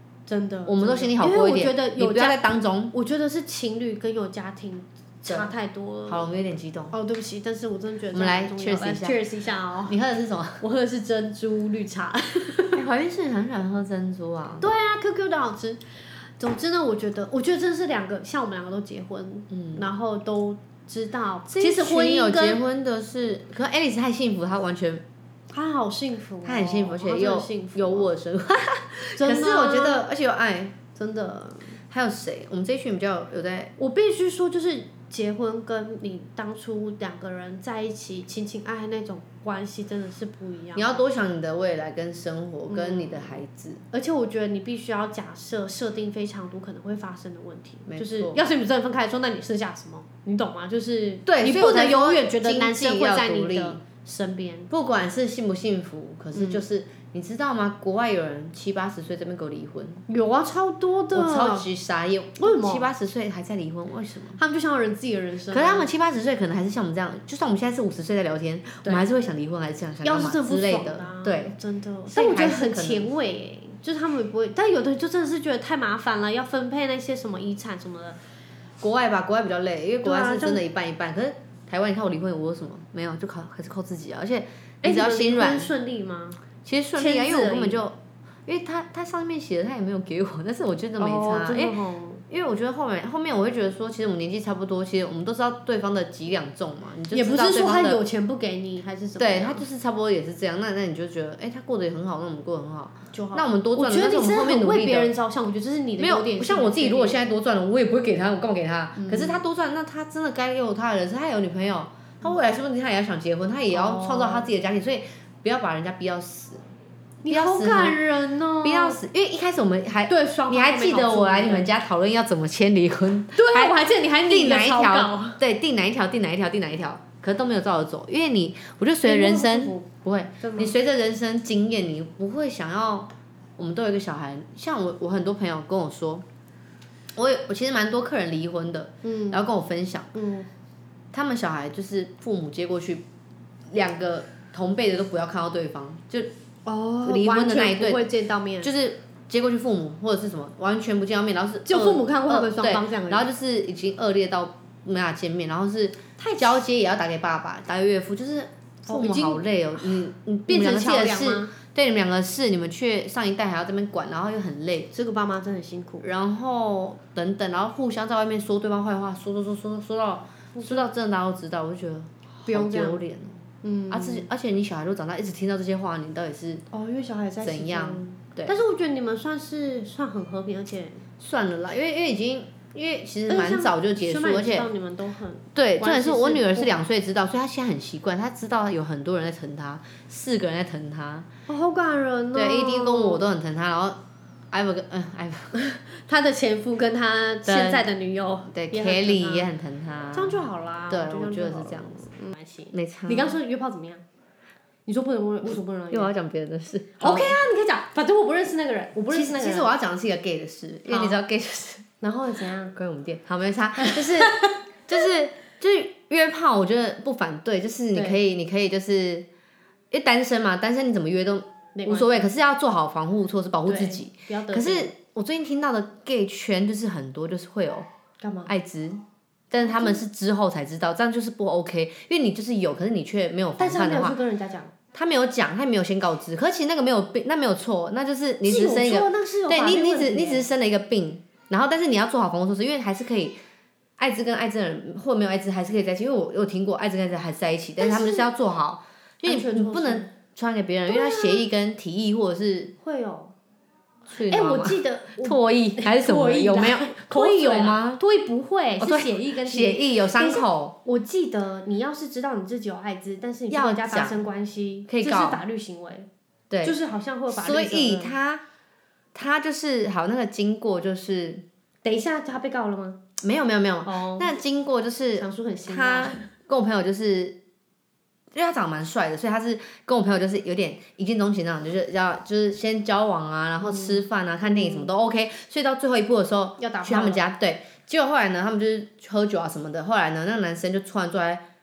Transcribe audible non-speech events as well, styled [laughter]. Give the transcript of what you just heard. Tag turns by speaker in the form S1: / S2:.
S1: 真的，
S2: 我们都
S1: 真
S2: 心
S1: 的
S2: 里好
S1: 因为
S2: 过一
S1: 我
S2: 点。
S1: 觉得
S2: 你
S1: 有
S2: 不要
S1: 家，
S2: 在当中。
S1: 我觉得是情侣跟有家庭差太多了。
S2: 好了，我们有点激动。
S1: 哦，对不起，但是我真的觉得
S2: 我们来 cheers 一
S1: 下，cheers 一下哦。
S2: 你喝的是什么？
S1: 我喝的是珍珠绿茶。
S2: [laughs] 哎怀孕是很喜欢喝珍珠啊。
S1: 对啊，QQ 的好吃。总之呢，我觉得，我觉得真的是两个，像我们两个都结婚，嗯，然后都知道，其实
S2: 这一群
S1: 婚
S2: 有
S1: 姻
S2: 结
S1: 跟
S2: 婚的是，可是 Alice 太幸福，她完全
S1: 他好幸福哦、
S2: 她很幸福，而
S1: 她
S2: 且
S1: 真的
S2: 又
S1: 幸福
S2: 有我生活。
S1: 真
S2: 可
S1: 的
S2: 是
S1: 啊
S2: 我觉得，而且有爱。
S1: 真的，
S2: 还有谁？我们这一群比较有在
S1: 我必须说，就是结婚跟你当初两个人在一起情情爱爱那种关系真的是不一样
S2: 你。要多想你的未来跟生活，跟你的孩子。
S1: 而且我觉得你必须要假设设定非常多可能会发生的问题，
S2: 没
S1: 就是
S2: 错
S1: 要是你们真的分开说，那你剩下什么？你懂吗？就是
S2: 对
S1: 你
S2: 所以我
S1: 不
S2: 才
S1: 能
S2: 说
S1: 永远觉得
S2: 经
S1: 男
S2: 济
S1: 生会
S2: 要
S1: 在
S2: 独
S1: 你
S2: 立
S1: 的身边。
S2: 嗯不管是幸不幸福，可是就是你知道吗？国外有人七八十岁这边给我离婚，
S1: 有啊，超多的，
S2: 我超级傻眼，
S1: 为什么
S2: 七八十岁还在离婚？为什么？
S1: 他们就想要人自己的人生
S2: 可
S1: 啊。
S2: 是他们七八十岁可能还是像我们这样，就算我们现在是五十岁在聊天，我们还是会想离婚，还是想想
S1: 要
S2: 干
S1: 是
S2: 嘛
S1: 真的不
S2: 之类
S1: 爽
S2: 的
S1: 啊。
S2: 对，，
S1: 真的。
S2: 所
S1: 但
S2: 以
S1: 我觉
S2: 还
S1: 得
S2: 是
S1: 很
S2: 可能
S1: 前卫诶、就是他们不会，但有的人就真的是觉得太麻烦了，要分配那些什么遗产什么的。
S2: 国外吧，国外比较累，因为国
S1: 对啊
S2: 外是真的一半一半。可是台湾，你看我离婚，我有什么？没有，就靠还是靠自己啊。而且你只要
S1: 们离
S2: 心
S1: 婚
S2: 软，
S1: 顺利吗？
S2: 其实顺利啊，
S1: 签字
S2: 因为我
S1: 而
S2: 根本
S1: 已
S2: 就，因为他他上面写的他也没有给我，但是我觉得没
S1: 哦
S2: 差，
S1: 真
S2: 因为
S1: 的哦
S2: 因为我觉得后面后面我会觉得说，其实我们年纪差不多，其实我们都知道对方的几两重嘛，哎你就
S1: 也不
S2: 知道
S1: 是
S2: 对
S1: 说
S2: 方
S1: 他
S2: 的。
S1: 有钱不给你，还是什么
S2: 对
S1: 样？
S2: 他就是差不多也是这样，那那你就觉得，哎、他过得也很好，那我们过得很好，
S1: 就好。
S2: 那我们多
S1: 我
S2: 赚了，
S1: 觉得
S2: 但是
S1: 你
S2: 我们
S1: 真
S2: 后
S1: 的
S2: 面
S1: 很
S2: 努
S1: 为
S2: 力
S1: 别
S2: 的。
S1: 人着想，我觉得这是你的
S2: 没
S1: 优
S2: 有
S1: 点。
S2: 像我自己，如果现在多赚了，我也不会给他，我干嘛给他？
S1: 嗯
S2: 可是他多赚，那他真的该有他的人生，他有女朋友，他未来说不定他也要想结婚，他也要
S1: 哦
S2: 创造他自己的家庭，所以不要把人家逼到死，
S1: 你好
S2: 不要死
S1: 感人哦，
S2: 逼到死。因为一开始我们还，
S1: 对双方
S2: 你还
S1: 都没
S2: 记得
S1: 好处
S2: 我来你们家讨论要怎么签离婚，
S1: [laughs] 对啊，
S2: 还
S1: 我还记得你还
S2: 定
S1: 拟了
S2: 哪一
S1: 草稿，
S2: 条？对，定哪一条？定哪一条？定哪一条？可是都没有照着走，因为你，我就随
S1: 哎
S2: 着人生不会。
S1: 真的
S2: 你随着人生经验，你不会想要。我们都有一个小孩，像我，我很多朋友跟我说，我有我其实蛮多客人离婚的，
S1: 嗯
S2: 然后跟我分享，
S1: 嗯，
S2: 他们小孩就是父母接过去，两个同辈的都不要看到对方，就
S1: 哦，
S2: 离婚的那一
S1: 完全不会见到面，
S2: 就是接过去父母或者是什么，完全不见到面，然后是
S1: 就
S2: 恶
S1: 父母看过他们
S2: 恶
S1: 双方这样而
S2: 对
S1: 已
S2: 然后就是已经恶劣到没办法见面，然后是太交接也要打给爸爸，打给岳父，就是父
S1: 哦已
S2: 母
S1: 经
S2: 好累哦，你你
S1: 变
S2: 你们
S1: 成
S2: 两个自己的
S1: 桥梁
S2: 事
S1: 吗？
S2: 对你们两个是你们却上一代还要这边管，然后又很累，
S1: 这个爸妈真的很辛苦，
S2: 然后等等，然后互相在外面说对方坏话，说说说说说到说到真的大家都知道，我就觉得
S1: 嗯不用
S2: 好
S1: 这样
S2: 丢脸哦。
S1: 嗯，
S2: 而且而且你小孩都长大，一直听到这些话，你到底是
S1: 哦，因为小孩在
S2: 怎样
S1: 其中？
S2: 对
S1: 但是我觉得你们算是算很和平，而且
S2: 算了啦？因为因为已经因为其实
S1: 而且
S2: 蛮
S1: 像
S2: 早就结
S1: 虽
S2: 束，
S1: 然
S2: 而且
S1: 知道你们都很
S2: 对，重
S1: 关
S2: 点
S1: 系
S2: 是我
S1: 是
S2: 女儿是
S1: 不
S2: 两岁知道，所以她现在很习惯，她知道有很多人在疼她，四个人在疼她，
S1: 哦，好感人哦。
S2: 对，AD 跟我都很疼她，然后 i v 跟嗯 i v
S1: 他的前夫跟他现在的女友
S2: 对
S1: 哦也很疼
S2: Kelly
S1: 他
S2: 也很疼她
S1: 这，样就好啦。
S2: 对，
S1: 就
S2: 我觉
S1: 就
S2: 得
S1: 好
S2: 是
S1: 了
S2: 这样。子，
S1: 嗯，蛮行。
S2: 没差。
S1: 你刚说约炮怎么样？你说不能问，为什么不能
S2: 因为
S1: 约
S2: 我要讲别的事。
S1: ？OK 啊，你可以讲，反正我不认识那个人，我不认
S2: 其
S1: 识
S2: 实
S1: 那个
S2: 其
S1: 人。
S2: 实我要讲的是一个 gay 的事，因为你知道 gay 就是
S1: 然后怎样？
S2: 关于我们店，好没
S1: [laughs]
S2: 差，就是就是就是约炮，我觉得不反对，就是你
S1: 对
S2: 可以你可以就是，因为单身嘛，单身你怎么约都
S1: 没
S2: 无
S1: 关系
S2: 所谓，可是要做好防护措施，保护自己。，
S1: 对不要得
S2: 可
S1: 病
S2: 是我最近听到的 gay 圈就是很多就是会有
S1: 干嘛？
S2: 艾滋，但是他们是之后才知道，这样就是不 OK，因为你就是有，可是你却没有防
S1: 但是他
S2: 范
S1: 没
S2: 的
S1: 有
S2: 话，
S1: 去跟人家讲，
S2: 他没有讲，他没有先告知，可是其实那个没有病，那没有错，那就是你
S1: 是
S2: 只
S1: 有
S2: 是生一个，
S1: 错那是有
S2: 对
S1: 法
S2: 你
S1: 律
S2: 你
S1: 问
S2: 只
S1: 题
S2: 你
S1: 耶
S2: 只是生了一个病，然后但是你要做好防护措施，因为还是可以。艾滋跟艾滋的人或没有艾滋还是可以在一起，因为我有听过艾滋跟艾滋还是在一起，但是他们就是要做好，因为
S1: 安全
S2: 你你
S1: 措
S2: 不
S1: 施
S2: 能传给别人，因为他协议跟提议或者是
S1: 会有。
S2: 处理
S1: 哎，
S2: 妈妈
S1: 我记得
S2: 唾 [laughs] 液还是什么的？
S1: 唾液
S2: 有没有？唾液有吗？？
S1: 脱衣不会，
S2: 哦
S1: 是血液跟
S2: 啊血
S1: 液。
S2: 液有伤口，
S1: 我记得你要是知道你自己有艾滋，但是你跟
S2: 要
S1: 人家发
S2: 讲
S1: 生关系，
S2: 可以
S1: 这是
S2: 告
S1: 法律行为，
S2: 对，
S1: 就是好像会有法律责
S2: 所
S1: 任。
S2: 以他他就是好那个经过就是
S1: 等一下他被告了吗？
S2: 没有没有没有，
S1: 哦，
S2: 那经过就是
S1: 想说很辛辣
S2: 他跟我朋友就是。因为他长得蛮帅的，所以他是跟我朋友就是有点一见钟情那种，就是要就是先交往啊，然后吃饭啊、看电影什么都 OK，所以到最后一步的时候
S1: 要打炮
S2: 去他们家，对，结果后来呢，他们就是去喝酒啊什么的，后来呢，那个男生就突然坐在